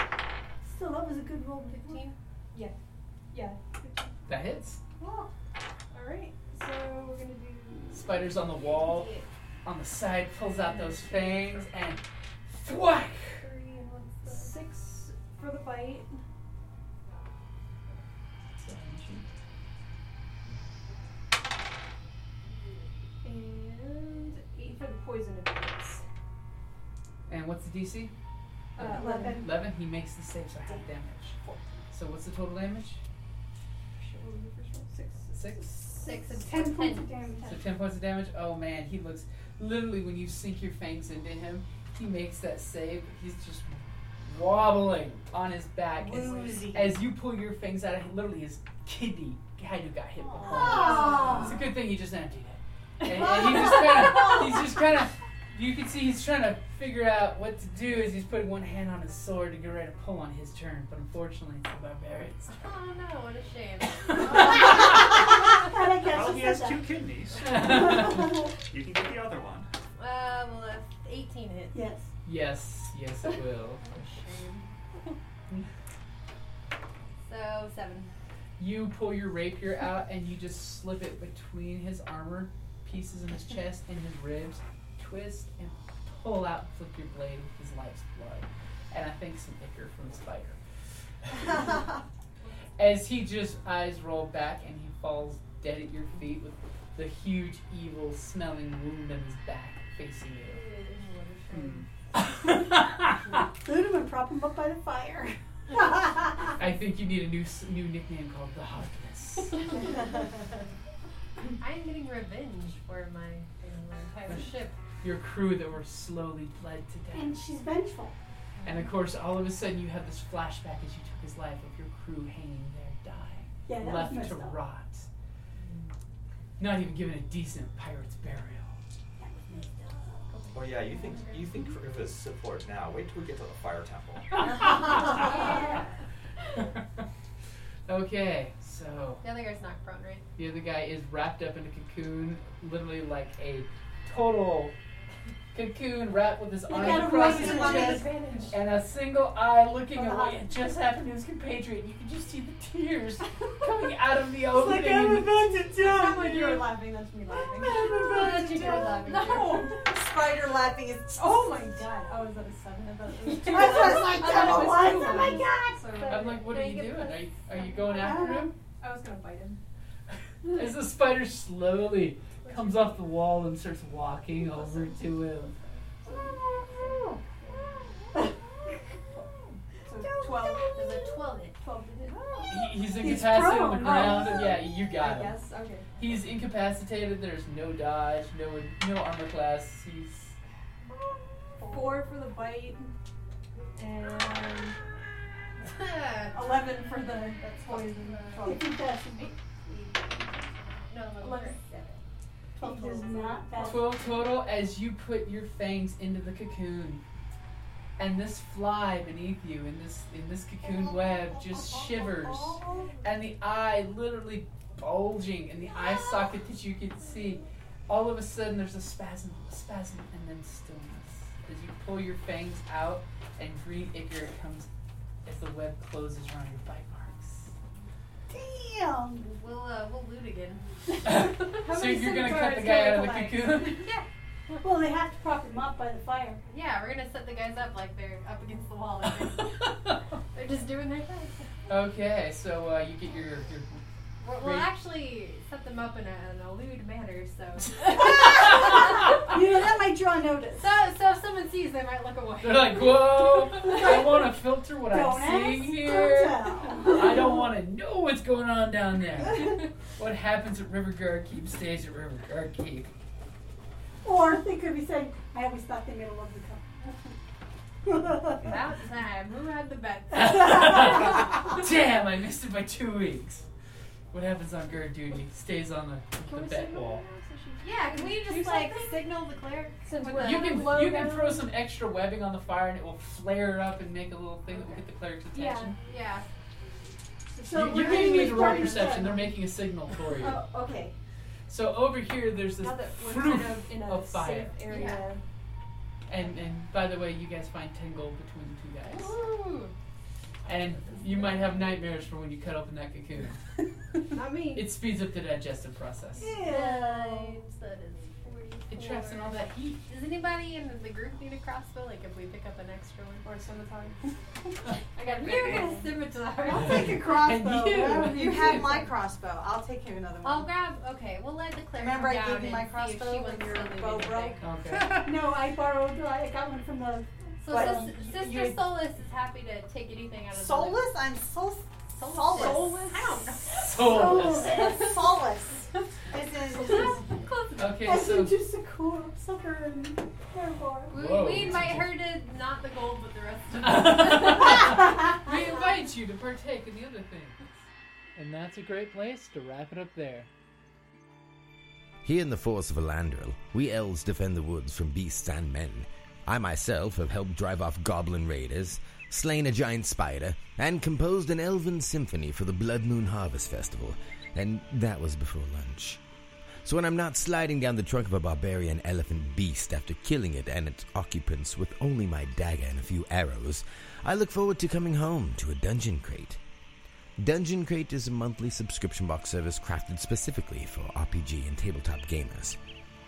Still, that was a good roll. 15. Yeah. That hits. Well, all right. So we're gonna do. Spider's on the wall, on the side, pulls out those fangs and thwack. Three and one side. Six for the bite. And eight for the poison abuse. the DC? Uh, 11. 11, he makes the save, so half damage. So what's the total damage? Six. Six? Six and Ten points ten. of damage. So 10 points of damage? Oh man, he looks. Literally, when you sink your fangs into him, he makes that save. He's just wobbling on his back. as- Woozy. As, you pull your fangs out, literally his kidney had to got hit with one. It's a good thing he just emptied it. And, and he just kind of, he's just kind of, you can see he's trying to figure out what to do as he's putting one hand on his sword to get ready to pull on his turn, but unfortunately it's the barbarian's Oh no, what a shame. I like Well, that. Oh, he she has said two kidneys. turn. You can get the other one. Uh, well, if 18 hit. that. Yes. yes, yes it will. What a shame. so, seven. You pull your rapier out and you just slip it between his armor pieces in his chest and his ribs, twist and pull out, flip your blade with his life's blood, and I think some ichor from his spider. As he just eyes roll back and he falls dead at your feet with the huge evil smelling wound in his back facing Ooh, you. What a shame. Food him and prop him up by the fire. I think you need a new s- new nickname called the Harkness. I am getting revenge for my, my entire ship. your crew that were slowly bled to death. and she's vengeful. And of course, all of a sudden, you have this flashback as you took his life of your crew hanging there, dying, Yeah, that was left messed to up. rot, not even given a decent pirate's burial. Oh yeah, you think you think Kriva's support now? Wait till we get to the fire temple. okay, so The other guy's not prone, right? the other guy is wrapped up in a cocoon, literally like a total cocoon wrapped with his They arms got him across right his in the chest. advantage. and a single eye looking Oh, away hi. at just happened to his compatriot. You can just see the tears coming out of the opening. like, I'm about to Not die. when you're laughing, that's me laughing. That's you laughing. No. Spider laughing is. Oh my god. Oh, is that a seven? I thought it was two. I was like, I thought it was oh, two. what? Oh my god. So I'm like, what Can are I you get doing? this? Are you, are you going after him? I was gonna bite him. As the spider slowly comes off the wall and starts walking over to him. So twelve. There's a 12 hit. Twelve to hit. Oh. He, he's He's incapacitated on the prone. ground. Yeah, you got him. Yes. Okay. He's incapacitated. There's no dodge, no no armor class. He's Four for the bite, and no, eleven for the that's poison. I Twelve. think that's look. Eleven. it is not bad. 12 total as you put your fangs into the cocoon. And this fly beneath you in this in this cocoon web just shivers. Oh, And the eye literally bulging in the eye socket that you can see. All of a sudden there's a spasm, a spasm, and then stillness. As you pull your fangs out and green ichor comes as the web closes around your bite marks. Damn. We'll, uh, we'll loot again. so many you're gonna scimitars cut the can guy we out of the collect? cocoon? Well, they have to prop him up by the fire. Yeah, we're gonna set the guys up like they're up against the wall. Like they're, they're just doing their thing. okay, so uh, you get your, your We're, we'll Great. actually set them up in a, an elude manner, so You know, that might draw notice. so so if someone sees, they might look away. They're like, whoa, I want to filter what Don't I'm ask, seeing don't here. tell. I don't want to know what's going on down there. what happens at River Guard Keep stays at River Guard Keep. Or they could be saying, I always thought they made a lovely couple. About time. Who had the bets? Damn, I missed it by two weeks. What happens on guard duty stays on the, Can the we bet signal wall. her so she yeah, can we Do just like something? signal the cleric? Since With we're- the- You can Blow you can down. throw some extra webbing on the fire and it will flare it up and make a little thing that will get the cleric's attention. yeah. so you, we're are getting me doing to roll part of the perception. plan. They're making a signal for you. Oh, okay. So over here, there's this Now that we're floof kind of in a of fire. safe area. And and by the way, you guys find ten gold between the two guys. Ooh, And you might have nightmares for when you cut open that cocoon. Not me. It speeds up the digestive process. Yeah. times that is It traps in all 44. that heat. Does anybody in the group need a crossbow? Like if we pick up an extra one? or scimitar. I got. You're You're gonna gonna I'll take a crossbow. And you. That would be- You have You. my crossbow. I'll take you another I'll one. grab. Okay, we'll let the cleric Remember I come down gave you and my see if she crossbow wants when your to leave bow anything. broke? Okay. No, I borrowed, I uh, got one from the So But, sis, Sister you- Solus is happy to take anything out of the Soulless? I'm so soulless. Soulless? I don't know. Soulless. Soulless. This is Okay, I so said just a cool sucker and therefore. We, Whoa. we invite her to not the gold, but the rest of we invite you to partake in the other things. And that's a great place to wrap it up there. Here in the force of Elandril, we elves defend the woods from beasts and men. I myself have helped drive off goblin raiders, slain a giant spider, and composed an elven symphony for the Blood Moon Harvest Festival, and that was before lunch. So when I'm not sliding down the trunk of a barbarian elephant beast after killing it and its occupants with only my dagger and a few arrows, I look forward to coming home to a dungeon crate. Dungeon Crate is a monthly subscription box service crafted specifically for RPG and tabletop gamers.